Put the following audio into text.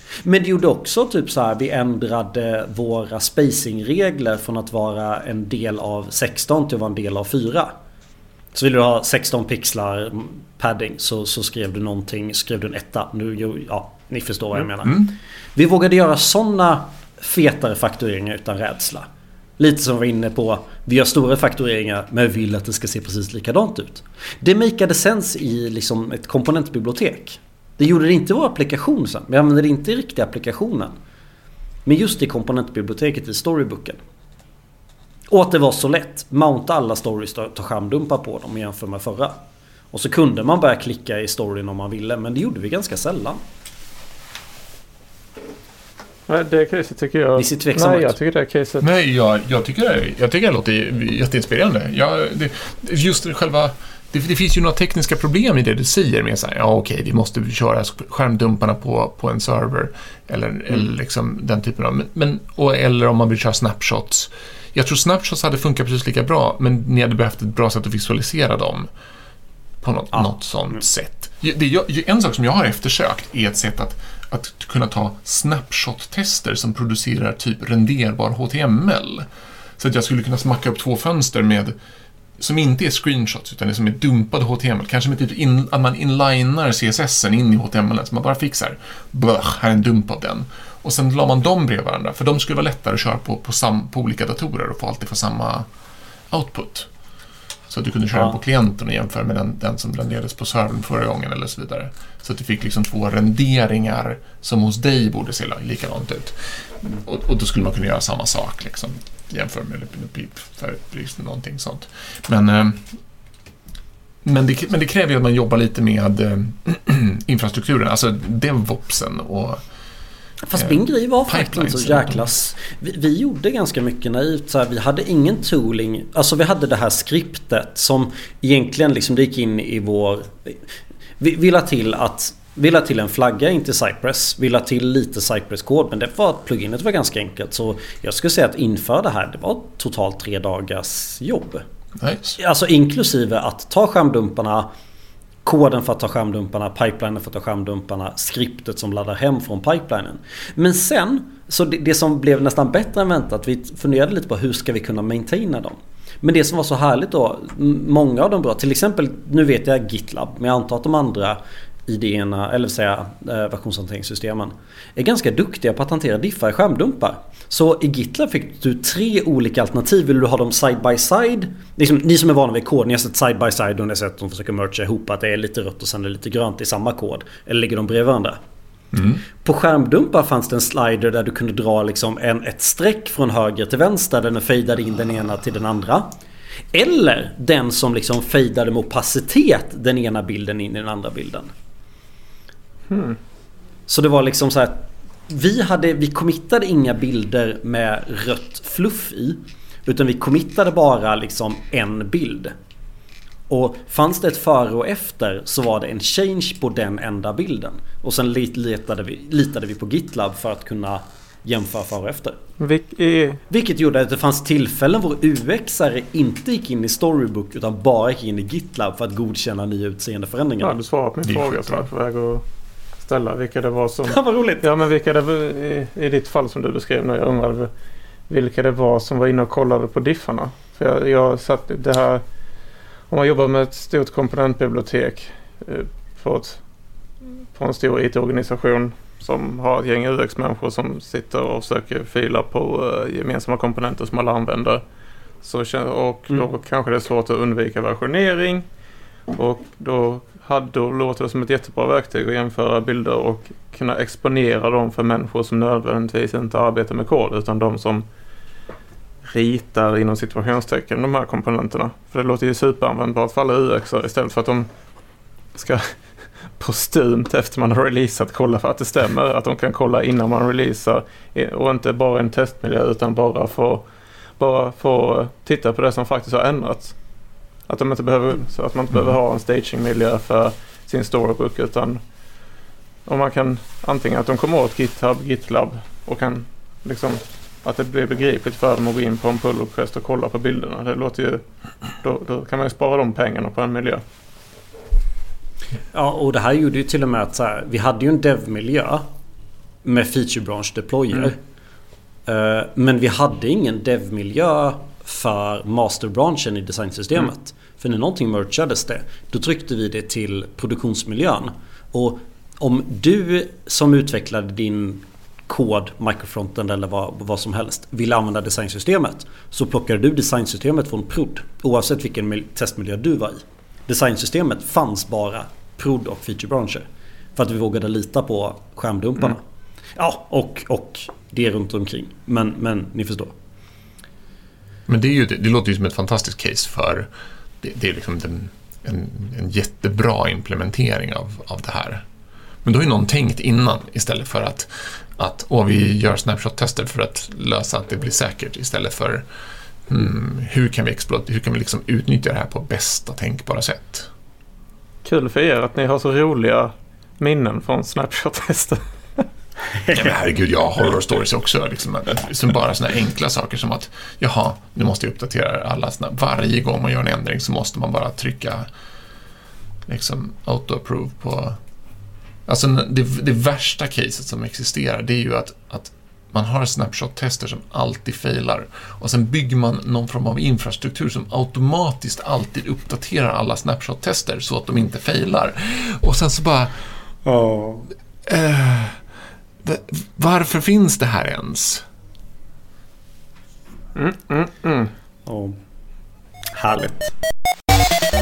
Men det gjorde också typ så här, vi ändrade våra spacingregler från att vara en del av 16 till att vara en del av 4. Så vill du ha 16 pixlar mm, padding så, så skrev du någonting, skrev du en etta. Nu, ja, ni förstår vad jag menar. mm, Vi vågade göra sådana fetare faktureringar utan rädsla. Lite som vi var inne på, vi gör stora faktureringar men vill att det ska se precis likadant ut. Det makade sense i liksom ett komponentbibliotek. Det gjorde det inte i vår applikation sen. Vi använde det inte i riktiga applikationen. Men just i komponentbiblioteket i storybooken. Och att det var så lätt. Mounta alla stories och ta skärmdumpar på dem jämfört med förra. Och så kunde man börja klicka i storyn om man ville men det gjorde vi ganska sällan. Nej, det caset tycker jag... Ni ser tveksamma Nej, jag tycker det caset... Nej, jag, jag, tycker det, jag tycker det låter jätteinspirerande. Jag, det, just det själva... Det, det finns ju några tekniska problem i det du säger med så här, ja okej, vi måste köra skärmdumparna på, på en server. Eller, eller liksom den typen av... Men, och, eller om man vill köra snapshots. Jag tror snapshots hade funkat precis lika bra, men ni hade behövt ett bra sätt att visualisera dem. På något, Ja. något sånt sätt. Det, jag, en sak som jag har eftersökt är ett sätt att, att kunna ta snapshot-tester som producerar typ renderbar HTML. Så att jag skulle kunna smacka upp två fönster med som inte är screenshots utan det som är dumpad HTML. Kanske med typ in, att man inlinar CSSen in i HTML så man bara fixar. Blöch, här är en dump av den. Och sen la man dem bredvid varandra för de skulle vara lättare att köra på, på, sam, på olika datorer och få alltid få samma output. Så att du kunde köra Ja. på klienten och jämföra med den, den som renderades på servern förra gången eller så vidare. Så att du fick liksom två renderingar som hos dig borde se likadant ut. Och, och då skulle man kunna göra samma sak liksom. Jämför med Pip för liksom någonting sånt. Men, eh, men, det, men det kräver ju att man jobbar lite med eh, infrastrukturen, alltså DevOpsen och Fast min grej var faktiskt inte så jäkla... Vi, vi gjorde ganska mycket naivt. Så här, vi hade ingen tooling. Alltså vi hade det här skriptet som egentligen liksom det gick in i vår... Vi, vi la till att... Vi la till en flagga in till Cypress. Vi la till lite Cypress-kod. Men det var, pluginet var ganska enkelt. Så jag skulle säga att införa det här, det var totalt tre dagars jobb. nice. Alltså inklusive att ta skärmdumparna Koden för att ta skärmdumparna, pipelinen för att ta skärmdumparna, skriptet som laddar hem från pipelinen. Men sen, så det, det som blev nästan bättre än väntat, vi funderade lite på hur ska vi kunna maintaina dem. Men det som var så härligt då, många av dem bra, till exempel nu vet jag GitLab, men jag antar att de andra idéerna, eller säga eh, versionshanteringssystemen, är ganska duktiga på att hantera diffar i skärmdumpar. Så i GitLab fick du tre olika alternativ. Vill du ha dem side by side? Liksom, ni som är vana vid kod, ni har sett side by side och ni har sett att de försöker mercha ihop att det är lite rött och sen är det lite grönt i samma kod. Eller ligger de bredvid varandra? Mm. På skärmdumpar fanns det en slider där du kunde dra liksom en, ett streck från höger till vänster där den fejdade in den ena till den andra. Eller den som liksom fejdade med opacitet den ena bilden in i den andra bilden. Hmm. Så det var liksom så här vi, hade, vi committade inga bilder med rött fluff i. Utan vi committade bara liksom en bild. Och fanns det ett före och efter så var det en change på den enda bilden. Och sen letade vi, litade vi på GitLab för att kunna jämföra före och efter. Vilk, i, Vilket gjorde att det fanns tillfällen hvor UXare inte gick in i Storybook utan bara gick in i GitLab för att godkänna nya utseendeförändringar. ja, du svarade på min fråga som jag är skitbra. på väg att ställa. Vilka det var som... Ja, vad roligt. Ja, men vilka det var i, i ditt fall som du beskrev nu. Jag undrade vilka det var som var inne och kollade på diffarna. För jag, jag satt det här... Om man jobbar med ett stort komponentbibliotek eh, på, ett, på en stor IT-organisation som har ett gäng UX-människor som sitter och söker filer på eh, gemensamma komponenter som alla använder. Så, och då Mm. kanske det är svårt att undvika versionering. Och då, Haddo låter som ett jättebra verktyg att jämföra bilder och kunna exponera dem för människor som nödvändigtvis inte arbetar med kod utan de som ritar inom situationstecken de här komponenterna. För det låter ju superanvändbart för alla UX istället för att de ska postumt efter man har releasat kolla för att det stämmer. Att de kan kolla innan man releasar och inte bara en testmiljö utan bara få, bara få titta på det som faktiskt har ändrats. Att, de inte behöver, så att man inte behöver ha en stagingmiljö för sin storybook utan om man kan antingen att de kommer åt GitHub, GitLab och kan liksom att det blir begripligt för dem att gå in på en pull request och kolla på bilderna. Det låter ju, då, då kan man ju spara de pengarna på en miljö. Ja, och det här gjorde ju till och med att så här, vi hade ju en dev-miljö med feature branch deployer. Eh, men vi hade ingen dev-miljö för masterbranchen i designsystemet. För när någonting merchades det, då tryckte vi det till produktionsmiljön. Och om du som utvecklade din kod, microfronten eller vad, vad som helst ville använda designsystemet så plockade du designsystemet från prod oavsett vilken mil- testmiljö du var i. Designsystemet fanns bara prod och featurebranscher. För att vi vågade lita på skärmdumparna. Ja, och, och det runt omkring. Men, men ni förstår. Men det, är ju, det, låter ju som ett fantastiskt case för det, det är liksom en, en, en jättebra implementering av, av det här. Men då har ju någon tänkt innan istället för att, att åh, vi gör snapshot-tester för att lösa att det blir säkert istället för hmm, hur kan vi, exploat, hur kan vi liksom utnyttja det här på bästa tänkbara sätt? Kul för er att ni har så roliga minnen från Snapshot-tester. Ja, men herregud, jag har horror stories också. Liksom, som bara sådana enkla saker som att jaha, nu måste jag uppdatera alla såna, Varje gång man gör en ändring så måste man bara trycka liksom auto-approve på... Alltså det, det värsta caset som existerar det är ju att, att man har snapshot-tester som alltid failar och sen bygger man någon form av infrastruktur som automatiskt alltid uppdaterar alla snapshot-tester så att de inte failar. Och sen så bara... Eh, v- varför finns det här ens? Mm, mm, mm. Ja. Härligt.